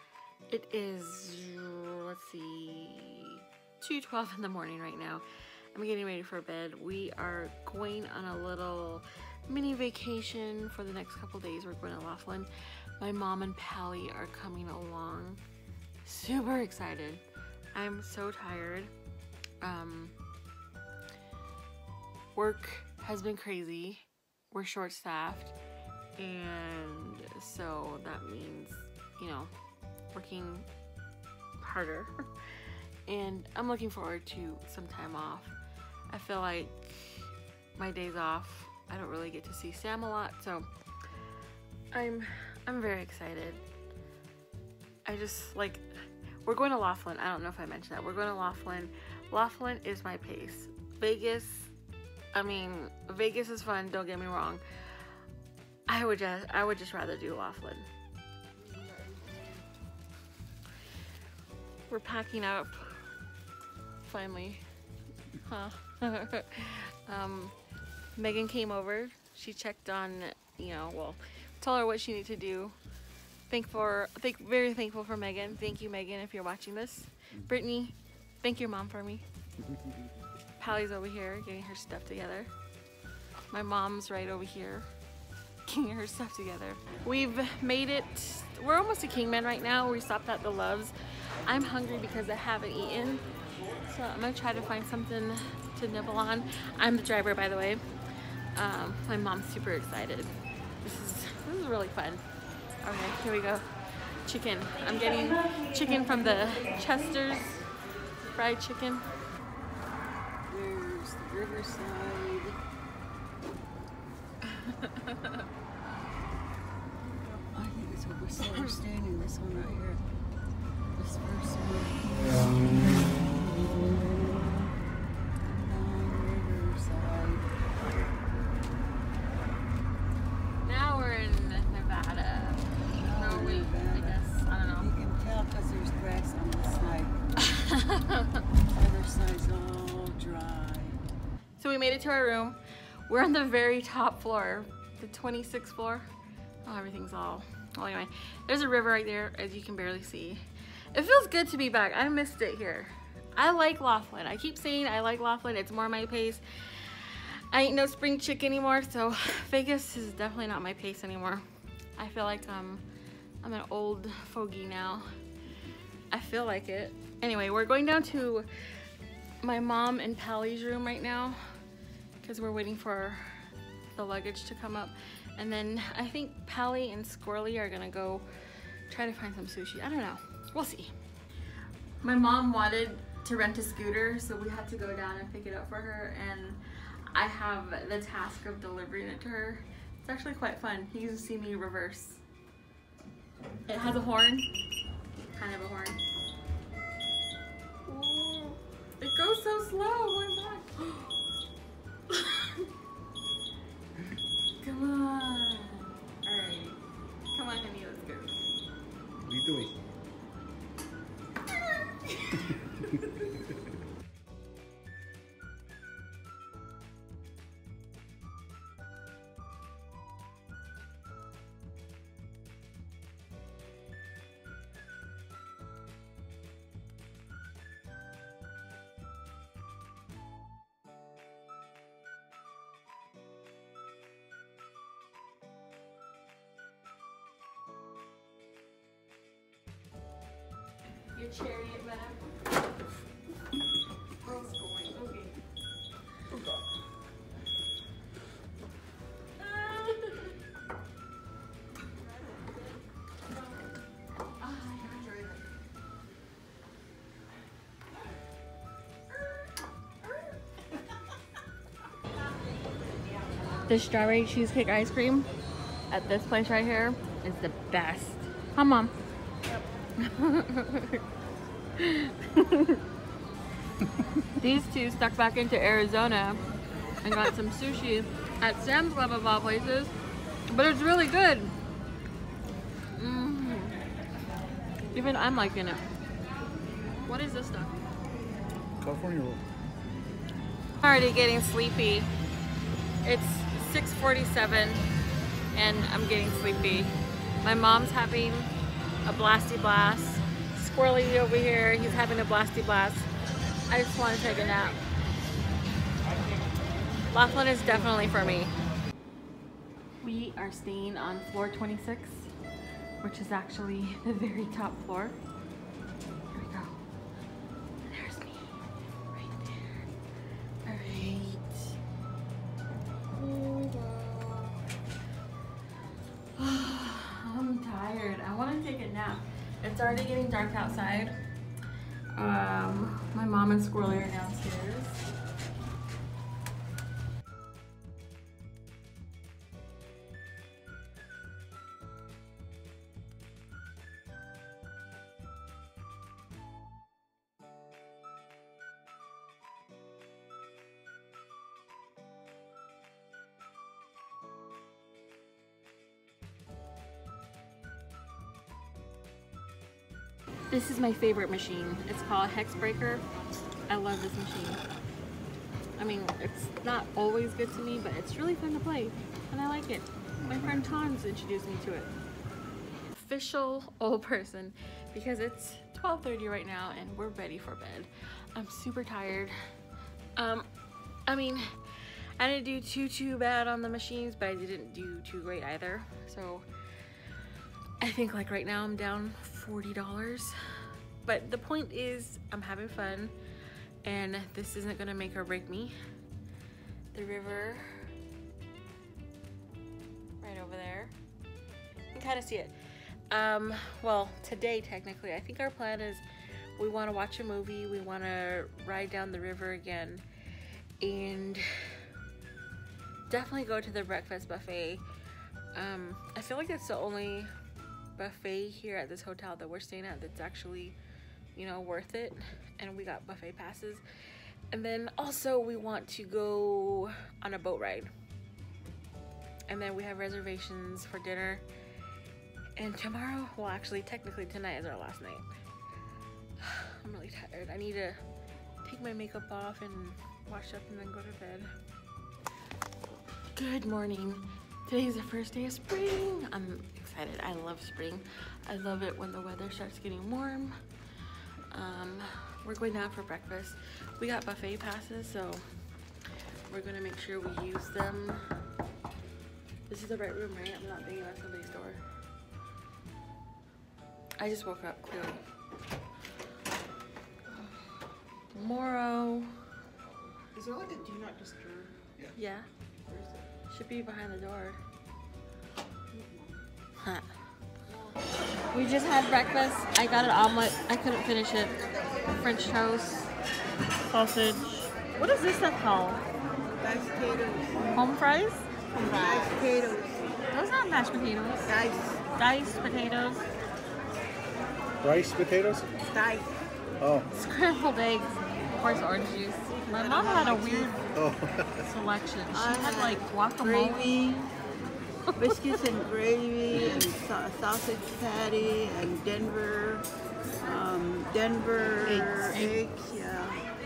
it is, let's see, 2.12 in the morning right now. I'm getting ready for bed. We are going on a little mini vacation for the next couple days. We're going to Laughlin. My mom and Pally are coming along. Super excited. I'm so tired. Um, work has been crazy. We're short staffed and so that means you know working harder. And I'm looking forward to some time off. I feel like my days off I don't really get to see Sam a lot so I'm I'm very excited. I just like we're going to Laughlin. I don't know if I mentioned that. We're going to Laughlin. Laughlin is my pace. Vegas I mean Vegas is fun don't get me wrong I would just I would just rather do Laughlin. We're packing up finally. Huh. um, Megan came over. She checked on, you know, well, tell her what she needs to do. Thank for thank very thankful for Megan. Thank you, Megan, if you're watching this. Brittany, thank your mom for me. Pally's over here getting her stuff together. My mom's right over here getting her stuff together. We've made it, we're almost to Kingman right now. We stopped at the Loves. I'm hungry because I haven't eaten. So I'm gonna try to find something to nibble on. I'm the driver, by the way. Um, my mom's super excited. This is, this is really fun. Okay, here we go. Chicken. I'm getting chicken from the Chester's fried chicken. There's the Riverside. I think it's what we're still we're standing. This one right here. This first one. Now we're in Nevada. No, wait, I guess. I don't know. You can tell because there's grass on the side. Other side's all dry. So we made it to our room. We're on the very top floor, the 26th floor. Oh, everything's all, well anyway. There's a river right there, as you can barely see. It feels good to be back. I missed it here. I like Laughlin. I keep saying I like Laughlin. It's more my pace. I ain't no spring chick anymore, so Vegas is definitely not my pace anymore. I feel like um, I'm an old fogey now. I feel like it. Anyway, we're going down to my mom and Pally's room right now because we're waiting for the luggage to come up. And then I think Pally and Squirrely are gonna go try to find some sushi. I don't know, we'll see. My mom wanted to rent a scooter, so we had to go down and pick it up for her. And I have the task of delivering it to her. It's actually quite fun. You can see me reverse. It has a horn, kind of a horn. Ooh, it goes so slow, Your chariot going. Okay. The strawberry cheesecake ice cream at this place right here is the best. Hi, Mom. These two stuck back into Arizona and got some sushi at Sam's Club of all places, but it's really good. Mm. Even I'm liking it. What is this stuff? California roll. Already getting sleepy. It's 6:47 and I'm getting sleepy. My mom's having a blasty blast. Squirrely over here, he's having a blasty blast. I just want to take a nap. Laughlin is definitely for me. We are staying on floor 26, which is actually the very top floor. It's already getting dark outside. Um, my mom and Squirrely are downstairs. This is my favorite machine. It's called Hex Breaker. I love this machine. I mean, it's not always good to me, but it's really fun to play, and I like it. My friend Tons introduced me to it. Official old person, because it's 12.30 right now, and we're ready for bed. I'm super tired. Um, I mean, I didn't do too, too bad on the machines, but I didn't do too great either, so I think like right now I'm down $40. But the point is I'm having fun and this isn't gonna make or break me. The river right over there. You can kind of see it. Um, well, today technically, I think our plan is we want to watch a movie, we want to ride down the river again, and definitely go to the breakfast buffet. Um, I feel like it's the only buffet here at this hotel that we're staying at that's actually, you know, worth it. And we got buffet passes. And then also we want to go on a boat ride. And then we have reservations for dinner. And tomorrow, well actually technically tonight is our last night. I'm really tired. I need to take my makeup off and wash up and then go to bed. Good morning. Today is the first day of spring. I'm excited. I love spring. I love it when the weather starts getting warm. Um, we're going down for breakfast. We got buffet passes, so we're gonna make sure we use them. This is the right room, right? I'm not thinking about somebody's door. I just woke up, clearly. Moro. Is there like a do not disturb? Yeah. Should be behind the door. Huh. We just had breakfast. I got an omelet. I couldn't finish it. French toast, sausage. What is this stuff called? Mashed potatoes. Home fries? Mashed potatoes. Those are mashed potatoes. Dice. Diced potatoes. Rice potatoes? Dice. Oh. Scrambled eggs. Of course, orange juice. My mom had a weird Oh. selection. She I had had like uh, guacamole. Gravy. Biscuits and gravy and sa- sausage patty and Denver, um, Denver Eggs. eggs, yeah,